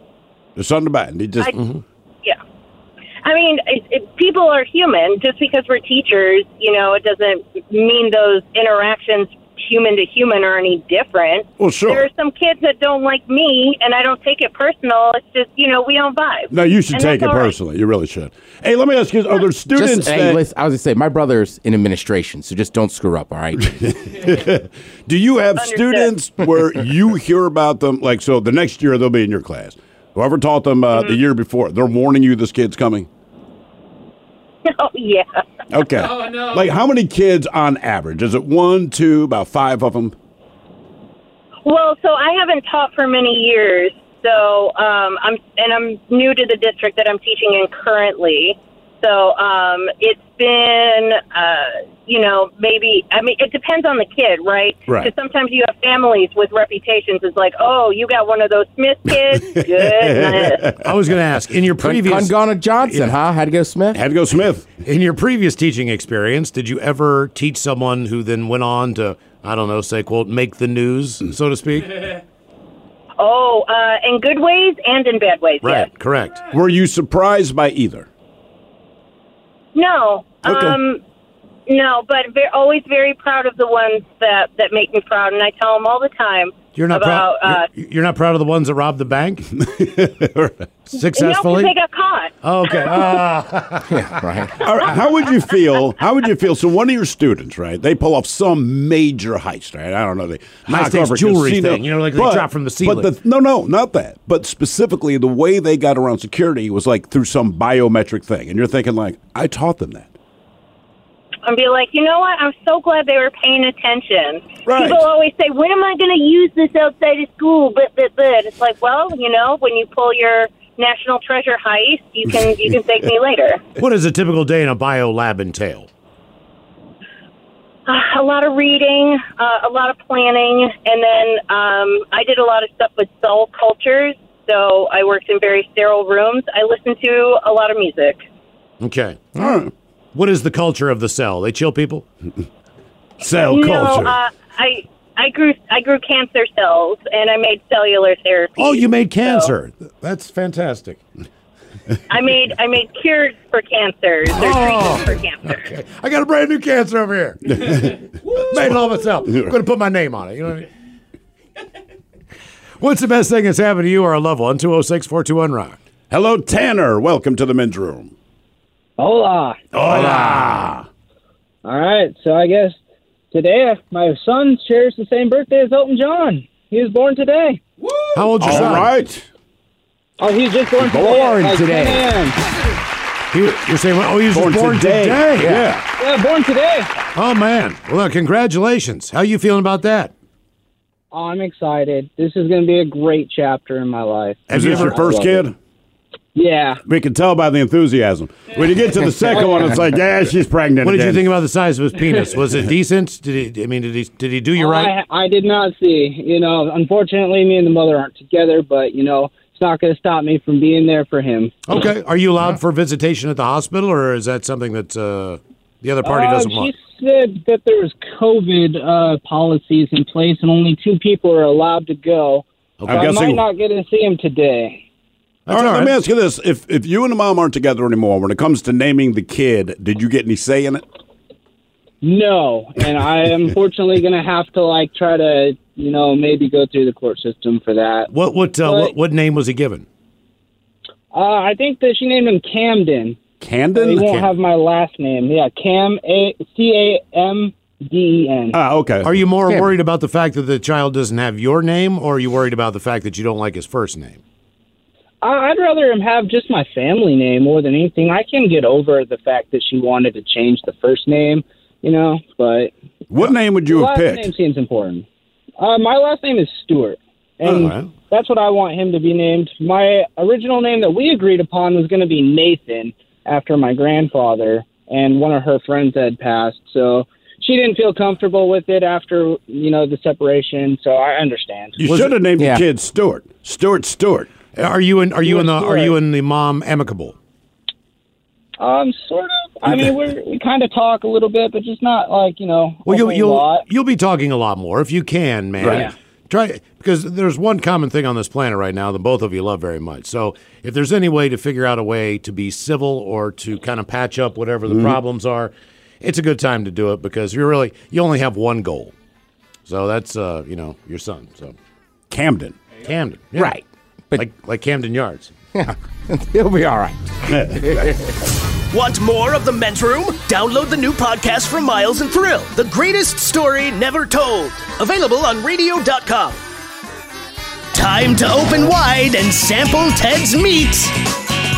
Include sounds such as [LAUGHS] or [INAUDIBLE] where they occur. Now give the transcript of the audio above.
There's something about it. They just, I- Yeah. I mean, it, it, people are human. Just because we're teachers, you know, it doesn't mean those interactions human to human are any different. Well, sure. There are some kids that don't like me, and I don't take it personal. It's just, you know, we don't vibe. No, you should And take it that's all right. personally. You really should. Hey, let me ask you: Are there students Just, hey, that listen, I was gonna say my brother's in administration, so just don't screw up. All right. [LAUGHS] do you have students where [LAUGHS] you hear about them? Like, so the next year they'll be in your class. Whoever taught them uh, Mm-hmm. the year before, they're warning you this kid's coming. [LAUGHS] Oh, yeah. Okay. [LAUGHS] Oh, no. Like, how many kids on average? Is it one, two, about five of them? Well, so I haven't taught for many years, so um, I'm and I'm new to the district that I'm teaching in currently. So um, it's been, uh, you know, maybe I mean it depends on the kid, right? Right. Because sometimes you have families with reputations. It's like, oh, you got one of those Smith kids. [LAUGHS] Goodness. [LAUGHS] I was going to ask in your Con- previous Congana Johnson, huh? Had to go Smith. Had to go Smith. In your previous teaching experience, did you ever teach someone who then went on to I don't know, say quote, make the news, so to speak? Oh, uh, in good ways and in bad ways. yes. Correct. Were you surprised by either? No. Okay. Um, no, but ve- always very proud of the ones that, that make me proud, and I tell them all the time. You're not about, proud. uh, You're, you're not proud of the ones that robbed the [LAUGHS] bank No, 'cause successfully. they got caught. Oh, [LAUGHS] okay. Ah. All right, how would you feel? How would you feel? So one of your students, right? They pull off some major heist, right? I don't know. They knock stakes over a jewelry casino. thing, you know, like they drop from the But the, no, no, not that. But specifically, the way they got around security was like through some biometric thing, and you're thinking like, I taught them that. [LAUGHS] and be like, you know what? I'm so glad they were paying attention. Right. People always say, when am I going to use this outside of school? But, but, but. It's like, well, you know, when you pull your national treasure heist, you can you can thank me later. what does a typical day in a bio lab entail? Uh, [SIGHS] a lot of reading, uh, a lot of planning, and then um, I did a lot of stuff with cell cultures. So I worked in very sterile rooms. I listened to a lot of music. Okay. What is the culture of the cell? They chill [LAUGHS] people? cell no, culture. Uh, I I grew I grew cancer cells, and I made cellular therapy. oh, you made cancer. That's [LAUGHS] fantastic. I made I made cures for cancers. There's Oh. treatments for cancer. Okay. I got a brand new cancer over here. Made it all myself. I'm going to put my name on it. You know what I mean? What's the best thing that's happened to you or a loved one? 206 421 Rock. Hello, Tanner. Welcome to the men's room. Hola. Hola. All right. So I guess today uh, my son shares the same birthday as Elton John. He was born today. How old's your All son? right. Oh, he's just born, Born today. at, like, today. 10 a.m. You- You're saying, oh, he was born, Born today. today. Yeah. Yeah, born today. Oh, man. Well, look, congratulations. How you feeling about that? Oh, I'm excited. This is going to be a great chapter in my life. Is this your I first love kid? it. Yeah. We can tell by the enthusiasm. When you get to the second one, it's like, yeah, she's pregnant. What did you again." think about the size of his penis? Was it decent? Did he? I mean, did he? Did he do you Oh, right? I, I did not see. You know, unfortunately, me and the mother aren't together, but, you know, it's not going to stop me from being there for him. Okay. Are you allowed for visitation at the hospital, or is that something that uh, the other party Uh, doesn't want? She said that there was COVID uh, policies in place, and only two people are allowed to go. Okay. So I'm I guessing- might not get to see him today. All right, let me ask you this: if if you and the mom aren't together anymore, when it comes to naming the kid, did you get any say in it? No, and I am unfortunately going to have to like try to, you know, maybe go through the court system for that. What what uh, But, what what name was he given? Uh, I think that she named him Camden. Camden. He won't Cam- have my last name. Yeah, Cam A C A M D E N. Ah, okay. Are you more Cam. worried about the fact that the child doesn't have your name, or are you worried about the fact that you don't like his first name? I- I'd rather him have just my family name more than anything. I can get over the fact that she wanted to change the first name, you know, but. What name would you The have last picked? name seems important. Uh, my last name is Stewart. And All right. that's what I want him to be named. My original name that we agreed upon was going to be Nathan after my grandfather, and one of her friends had passed. So she didn't feel comfortable with it after, you know, the separation. So I understand. You should have named the kid Stuart. Stuart Stewart. Are you in? Are you in the? Stuart. Are you in the mom amicable? Um, sort of. I mean, we're, we kind of talk a little bit, but just not like, you know, Well, a you'll whole you'll lot. you'll be talking a lot more if you can, man. Right. Yeah. Try because there's one common thing on this planet right now that both of you love very much. So if there's any way to figure out a way to be civil or to kind of patch up whatever the Mm-hmm. Mhm. problems are, it's a good time to do it because you're really you only have one goal. So that's uh, you know your son. So Camden, Camden, yeah. Right. like like Camden Yards. [LAUGHS] He'll be all right. [LAUGHS] [LAUGHS] Want more of the men's room? Download the new podcast from Miles and Thrill, The Greatest Story Never Told. Available on radio.com. Time to open wide and sample Ted's meat